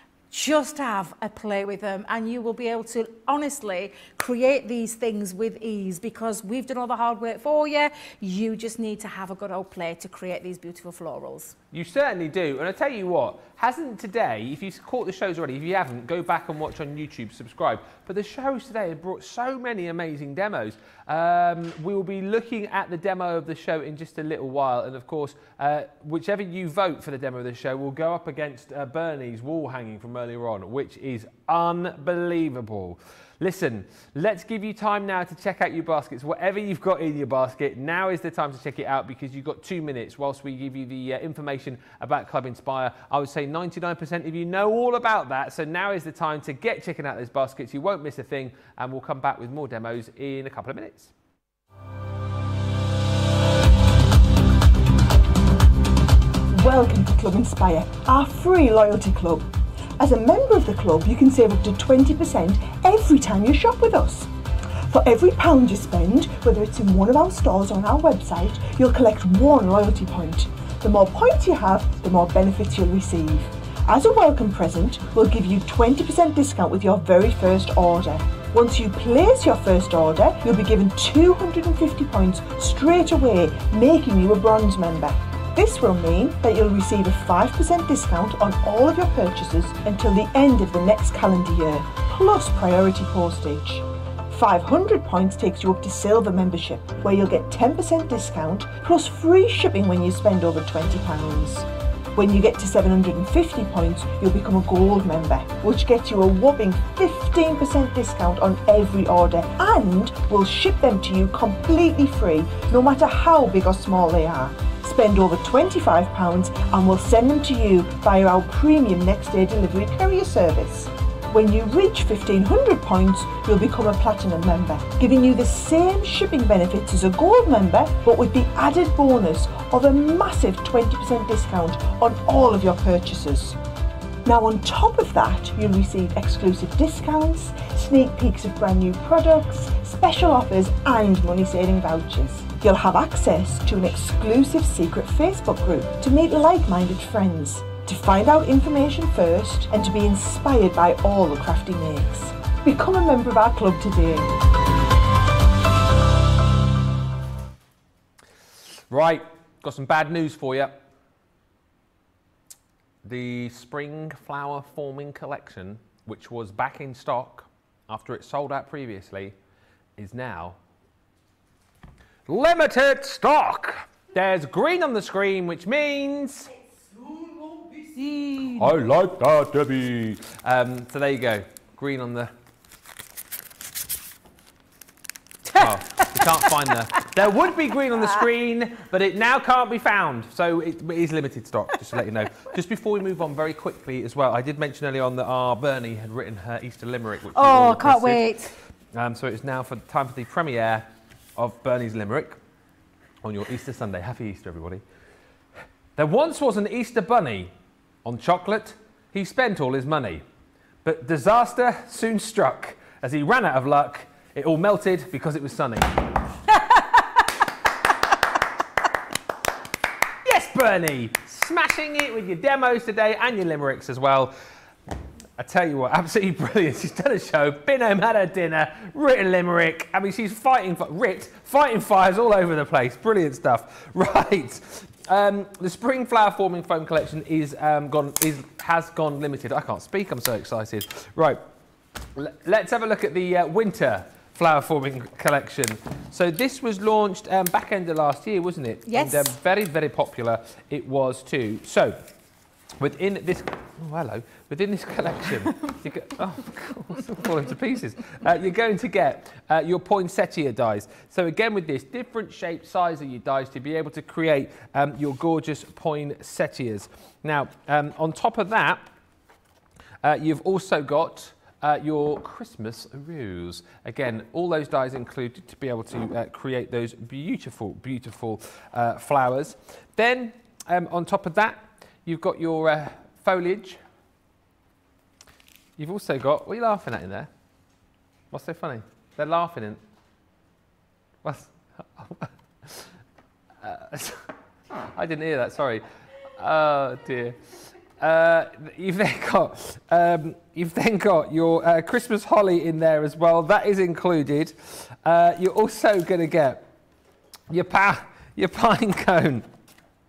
just have a play with them and you will be able to honestly create these things with ease because we've done all the hard work for you. You just need to have a good old play to create these beautiful florals. You certainly do. And I tell you what, hasn't today, if you've caught the shows already, if you haven't, go back and watch on YouTube, subscribe. But the shows today have brought so many amazing demos. Um, we will be looking at the demo of the show in just a little while. And of course, uh, whichever you vote for the demo of the show will go up against uh, Bernie's wall hanging from earlier on, which is unbelievable. Listen, let's give you time now to check out your baskets. Whatever you've got in your basket, now is the time to check it out because you've got two minutes whilst we give you the uh, information about Club Inspire. I would say 99% of you know all about that. So now is the time to get checking out those baskets. You won't miss a thing and we'll come back with more demos in a couple of minutes. Welcome to Club Inspire, our free loyalty club. As a member of the club, you can save up to 20% every time you shop with us. For every pound you spend, whether it's in one of our stores or on our website, you'll collect one loyalty point. The more points you have, the more benefits you'll receive. As a welcome present, we'll give you 20% discount with your very first order. Once you place your first order, you'll be given 250 points straight away, making you a bronze member. This will mean that you'll receive a 5% discount on all of your purchases until the end of the next calendar year, plus priority postage. 500 points takes you up to silver membership, where you'll get 10% discount plus free shipping when you spend over £20. When you get to 750 points, you'll become a gold member, which gets you a whopping 15% discount on every order and will ship them to you completely free, no matter how big or small they are spend over £25 and we'll send them to you via our premium next day delivery courier service. When you reach 1500 points, you'll become a platinum member, giving you the same shipping benefits as a gold member, but with the added bonus of a massive 20% discount on all of your purchases. Now, on top of that, you'll receive exclusive discounts, sneak peeks of brand new products, special offers, and money saving vouchers. You'll have access to an exclusive secret Facebook group to meet like minded friends, to find out information first, and to be inspired by all the crafty makes. Become a member of our club today. Right, got some bad news for you. The spring flower forming collection, which was back in stock after it sold out previously, is now limited stock. There's green on the screen, which means. I like that, Debby. Um, so there you go. Green on the. oh, you can't find the. There would be green on the screen, but it now can't be found. So it, it is limited stock, just to let you know. Just before we move on very quickly as well, I did mention earlier on that our Bernie had written her Easter limerick. Which Oh, can't wait. Um, so it's now for time for the premiere of Bernie's Limerick on your Easter Sunday. Happy Easter, everybody. There once was an Easter bunny. On chocolate, he spent all his money. But disaster soon struck. As he ran out of luck, it all melted because it was sunny. yes, Bernie! Smashing it with your demos today and your limericks as well. I tell you what, absolutely brilliant. She's done a show, been home, had her dinner, written limerick. I mean, she's fighting, fi- writ, fighting fires all over the place. Brilliant stuff. Right. Um, the spring flower forming foam collection is um, gone is has gone limited. I can't speak. I'm so excited. Right. L- let's have a look at the uh, winter flower forming collection. So this was launched um, back end of last year, wasn't it? Yes. And um, very very popular it was too. So within this oh, hello within this collection you go, oh God, it's all falling to pieces uh, you're going to get uh, your poinsettia dies so again with this different shape size of your dies to be able to create um, your gorgeous poinsettias now um, on top of that uh, you've also got uh, your Christmas rose. Again, all those dies included to be able to uh, create those beautiful, beautiful uh, flowers. Then, um, on top of that, you've got your uh, foliage. You've also got, what are you laughing at in there? What's so funny? They're laughing in. What's. Uh, I didn't hear that, sorry. Oh dear. Uh, you've then got um, you've then got your uh, Christmas holly in there as well. That is included. Uh, you're also going to get your pa- your pine cone.